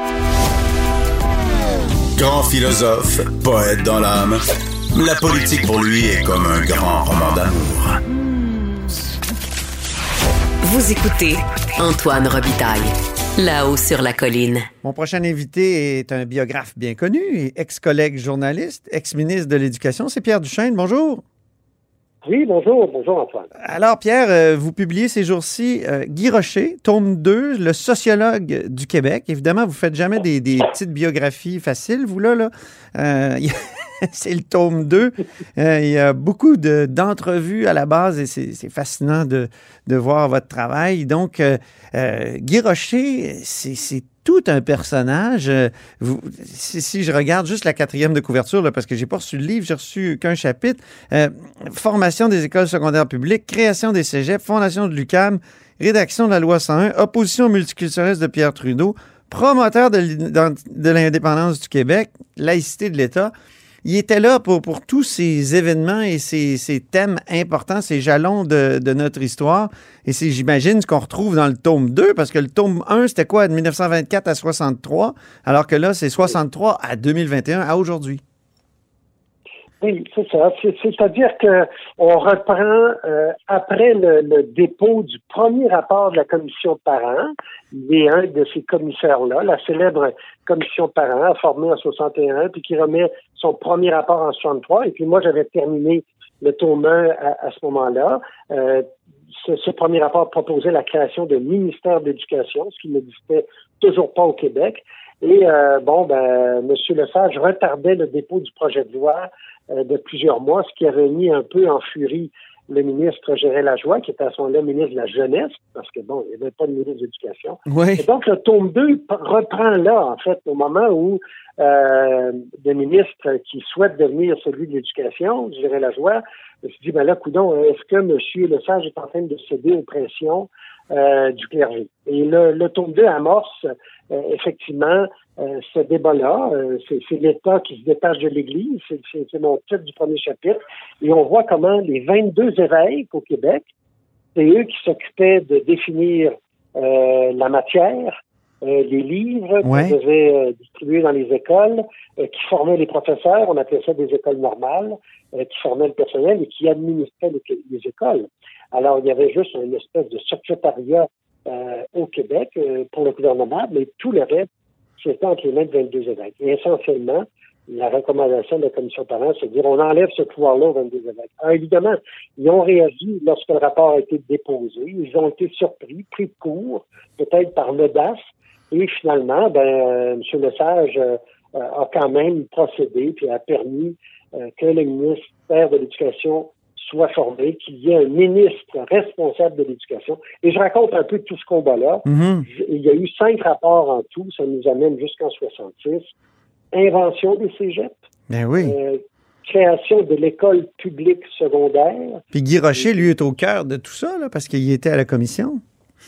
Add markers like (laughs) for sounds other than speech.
Grand philosophe, poète dans l'âme, la politique pour lui est comme un grand roman d'amour. Vous écoutez Antoine Robitaille, là-haut sur la colline. Mon prochain invité est un biographe bien connu et ex-collègue journaliste, ex-ministre de l'Éducation. C'est Pierre Duchesne. Bonjour. Oui, bonjour, bonjour Antoine. Alors, Pierre, euh, vous publiez ces jours-ci euh, Guy Rocher, tome 2, le sociologue du Québec. Évidemment, vous faites jamais des, petites biographies faciles, vous là. là. Euh, (laughs) c'est le tome 2. Euh, il y a beaucoup de- d'entrevues à la base et c'est fascinant de, de voir votre travail. Donc, Guy Rocher, c'est tout un personnage. Euh, si, je regarde juste la quatrième de couverture, parce que j'ai pas reçu le livre, j'ai reçu qu'un chapitre. Euh, formation des écoles secondaires publiques, création des cégeps, fondation de l'UCAM, rédaction de la loi 101, opposition au multiculturalisme de Pierre Trudeau, promoteur de l'indépendance du Québec, laïcité de l'État. Il était là pour, pour tous ces événements et ces, ces thèmes importants, ces jalons de, de notre histoire. Et c'est, j'imagine, ce qu'on retrouve dans le tome 2, parce que le tome 1, c'était quoi, de 1924 à 63, alors que là, c'est 63 à 2021, à aujourd'hui. Oui, c'est ça. C'est- C'est-à-dire que on reprend euh, après le, le dépôt du premier rapport de la commission parents. Il est un de ces commissaires-là, la célèbre commission parents, formée en 61, puis qui remet son premier rapport en 63. Et puis moi, j'avais terminé le tome 1 à, à ce moment-là. Euh, ce, ce premier rapport proposait la création d'un ministère d'éducation, ce qui n'existait toujours pas au Québec. Et euh, bon, ben, M. Lesage retardait le dépôt du projet de loi euh, de plusieurs mois, ce qui avait mis un peu en furie le ministre Gérard Lajoie, qui était à ce moment-là ministre de la Jeunesse, parce que bon, il n'y avait pas de ministre de l'Éducation. Oui. Et donc, le tome 2 p- reprend là, en fait, au moment où euh, le ministre qui souhaite devenir celui de l'Éducation, Gérard Lajoie, se dit, ben là, coudon, est-ce que M. Lesage est en train de céder aux pressions euh, du clergé? Et le, le tome 2 amorce euh, effectivement euh, ce débat-là. Euh, c'est l'État qui se détache de l'Église, c'est mon titre du premier chapitre. Et on voit comment les 22 évêques au Québec, c'est eux qui s'occupaient de définir euh, la matière, euh, les livres qu'on Ouais. devait euh, distribuer dans les écoles, euh, qui formaient les professeurs, on appelait ça des écoles normales, euh, qui formaient le personnel et qui administraient les, les écoles. Alors, il y avait juste une espèce de secrétariat euh, au Québec euh, pour le gouvernement, mais tout le reste, c'était entre les mains de 22 évêques. Et essentiellement, la recommandation de la commission parents, c'est de dire on enlève ce pouvoir-là aux 22 évêques. Alors, évidemment, ils ont réagi lorsque le rapport a été déposé. Ils ont été surpris, pris de court, peut-être par l'audace. Et finalement, ben, euh, M. Lesage euh, euh, a quand même procédé puis a permis que le ministère de l'Éducation soit formé, qu'il y ait un ministre responsable de l'éducation. Et je raconte un peu tout ce combat-là. Mhm. Il y a eu cinq rapports en tout, ça nous amène jusqu'en 66. Invention des cégeps, Ben oui. euh, création de l'école publique secondaire. Puis Guy Rocher, lui, est au cœur de tout ça, là, parce qu'il était à la commission.